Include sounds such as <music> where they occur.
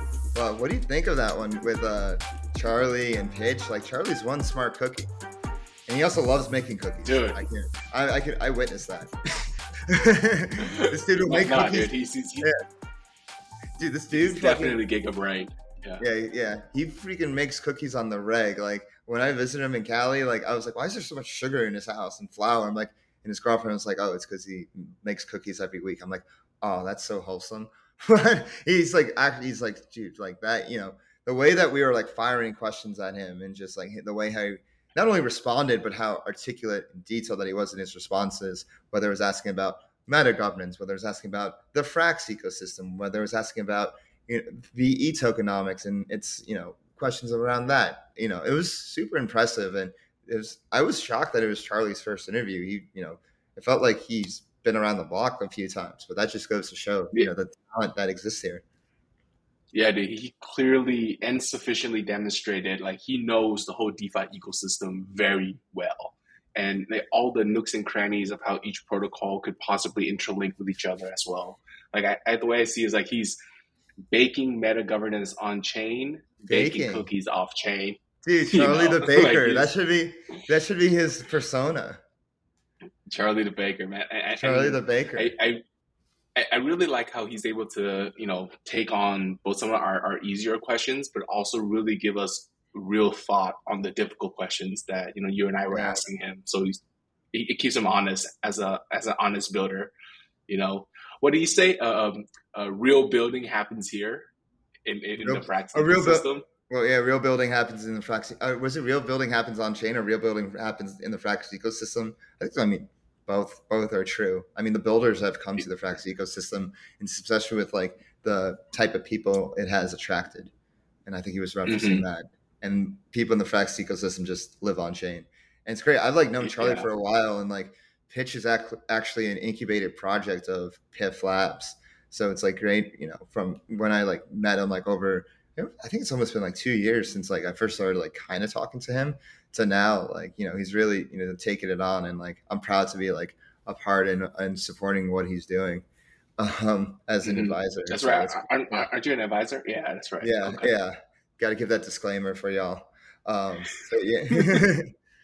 well, what do you think of that one with uh, Charlie and Pitch? Like Charlie's one smart cookie, and he also loves making cookies. Dude, I can, I, I can, I witnessed that. <laughs> this dude will <laughs> make nah, cookies. dude, he's, he's, Yeah. Dude, this dude fucking- definitely Giga Brain. Yeah. Yeah, yeah. He freaking makes cookies on the reg. Like when I visited him in Cali, like I was like, why is there so much sugar in his house and flour? I'm like, and his girlfriend was like, oh, it's because he makes cookies every week. I'm like, oh, that's so wholesome. <laughs> But he's like, actually, he's like, dude, like that, you know, the way that we were like firing questions at him and just like the way how he not only responded, but how articulate and detailed that he was in his responses, whether it was asking about meta governance, whether it was asking about the Frax ecosystem, whether it was asking about you know, VE tokenomics and it's you know questions around that. You know, it was super impressive, and it was. I was shocked that it was Charlie's first interview. He, you know, it felt like he's been around the block a few times, but that just goes to show you know the talent that exists here. Yeah, dude, he clearly and sufficiently demonstrated like he knows the whole DeFi ecosystem very well. And like, all the nooks and crannies of how each protocol could possibly interlink with each other as well. Like I, I the way I see it is like he's baking meta governance on chain, baking, Baking. cookies off chain. Dude, You Charlie know, the <laughs> Baker. like that should be that should be his persona. Charlie the Baker, man. I- I- I Charlie mean, the Baker. I, I I- really like how he's able to, you know, take on both some of our, our easier questions, but also really give us real thought on the difficult questions that you know you and I were Yeah. asking him. So he's, it it keeps him honest as a as an honest builder. You know, what do you say? Uh, um, uh, real building happens here in, in, Real- the practice a real bu- system. Well, yeah, real building happens in the Frax. Uh, was it real building happens on chain or real building happens in the Frax ecosystem? I think I mean both. Both are true. I mean, the builders have come to the Frax ecosystem, and especially with like the type of people it has attracted. And I think he was referencing Mhm. that. And people in the Frax ecosystem just live on chain, and it's great. I've like known Charlie Yeah. for a while, and like Pitch is ac- actually an incubated project of Piff Labs. So it's like great, you know, from when I like met him like over I think it's almost been like two years since like I first started like kind of talking to him to now like you know he's really you know taking it on and like I'm proud to be like a part in and supporting what he's doing <laughs> um as an Mhm. advisor. That's So right. Aren't, aren't you an advisor? Yeah, that's right. yeah, Okay. yeah. Got to give that disclaimer for y'all. Um, so yeah. <laughs>